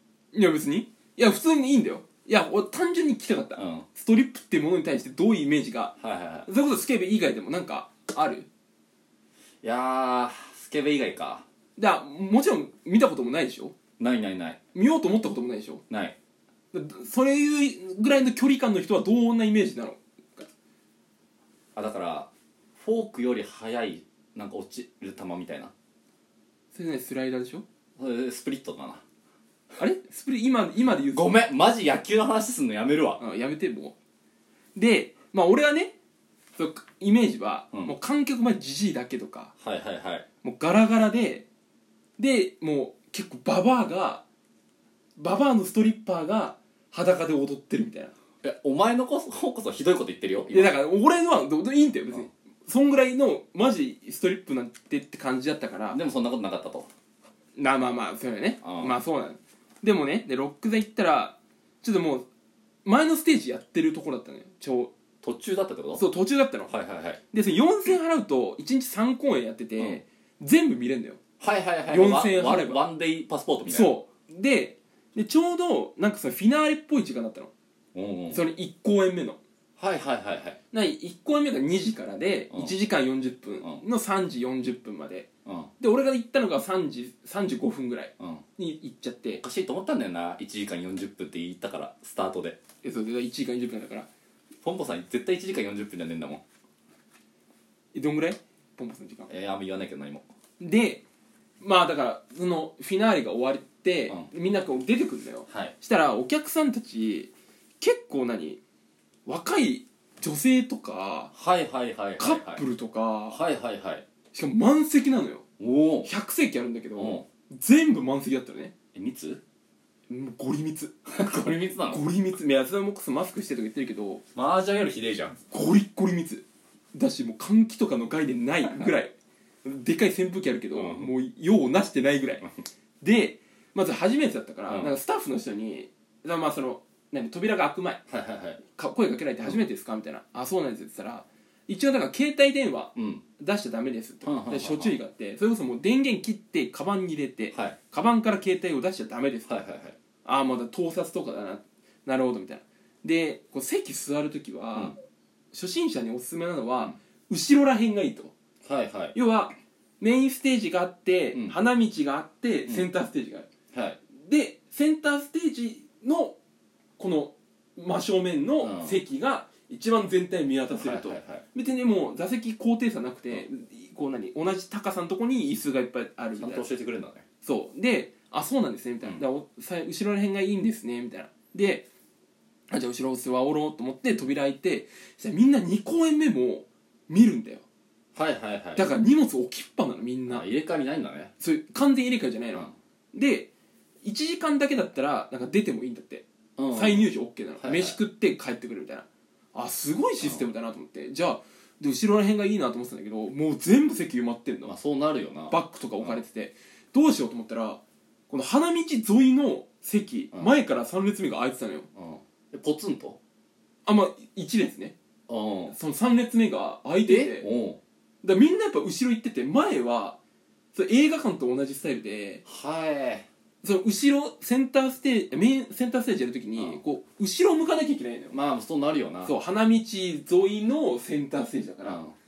いや別にいや普通にいいんだよいや俺単純に聞きたかった、うんはストリップっていうものに対してどういうイメージがいはいはそれこそスケベ以外でもなんかあるいいやースケベ以外かだもちろん見たこともないでしょないないない見ようと思ったこともないでしょないだそれいうぐらいの距離感の人はどんなイメージなのあだからフォークより速いなんか落ちる球みたいなそれねスライダーでしょそれスプリットかなあれスプリ今今で言うごめんマジ野球の話すんのやめるわん、やめてもうでまあ俺はねそうイメージは、うんもう観客前じじいだけとかはいはいはいもうガラガラででもう結構ババアがババアのストリッパーが裸で踊ってるみたいなえお前のこそこそひどいこと言ってるよいや今だから俺のはどどいいんだよ別に、うんそんぐらいのマジストリップなんてって感じだったからでもそんなことなかったとなまあまあそれはね、うんまあそうなのでもねでロック座行ったらちょっともう前のステージやってるところだったのよちょ途中だったってこうとそう途中だったのはいはいはいでその4000円払うと1日3公演やってて、全部見れるんだよはいはいはい4000円ワン払えばワンワンデイパスポートみたいなそうででちょうどなんかそのフィナーレっぽい時間だったの、う、うんうん、その1公演目のはいはいはいはいな1公演目が2時からでうん1時間40分の3時40分までうんで俺が行ったのが3時35分ぐらいうんに行っちゃっておかしいと思ったんだよな1時間40分って言ったからスタートでえそうで1時間40分だからポンポさん絶対1時間40分じゃねえんだもんえどんぐらいポンポスの時間えー、あんま言わないけど何もで、まあだからそのフィナーレが終わって、みんなこう出てくるんだよはいしたらお客さんたち結構何若い女性とかはいはいはいはいカップルとか、はいはいはいしかも満席なのよおお100席あるんだけど、うん全部満席だったのねえ密もうゴリ密 これ密なのゴリ密いやそれもこそマスクしてとか言ってるけど麻雀よりひでえじゃんゴリッゴリ密だしもう換気とかの概念ないぐらい でかい扇風機あるけど、うんもう用をなしてないぐ らいでまず初めてだったから、うんなんかスタッフの人にだからまあその何扉が開く前はいはいはいか声かけられて初めてですかみたいな「あそうなんです」って言ったら一応だから携帯電話うん出しちゃダメですってうんうんうんうんで諸注意があってそれこそもう電源切ってカバンに入れて、はいカバンから携帯を出しちゃダメです、はいはいはいああまだ盗撮とかだななるほどみたいなでこう席座る時は、うん初心者におすすめなのは、後ろらへんがいいとはいはい要はメインステージがあって、うん花道があってうんセンターステージがある、はいでセンターステージのこの真正面うのん席が一番全体を見渡せると、はいはいはい別にもう座席高低差なくて、こう何同じ高さのとこに椅子がいっぱいあるみちたゃいんなと教えてくれるんだねそうで「あそうなんですね」みたいな、うんだからおさ後ろらへんがいいんですね」みたいなであじゃあ後ろを座ろうと思って扉開いてそしたらみんな2公演目も見るんだよはいはいはいだから荷物置きっぱなのみんな、あ入れ替わりないんだねそういう完全入れ替えじゃないの、うで1時間だけだったらなんか出てもいいんだって、んうん再入場 OK なの、はいはい飯食って帰ってくるみたいなあすごいシステムだなと思って、じゃあで後ろらへんがいいなと思ってたんだけどもう全部席埋まってんのまあそうなるよなバッグとか置かれてて、どうしようと思ったらこの花道沿いの席、うん前から3列目が空いてたのようんえポツンとあまあ1列ねうんその3列目が空いててだからうんみんなやっぱ後ろ行ってて前はそれ映画館と同じスタイルではいその後ろセンターステージメインセンターステージやるときに、うんこう後ろ向かなきゃいけないのよ、まあそうなるよなそうう花道沿いのセンターステージだから、ん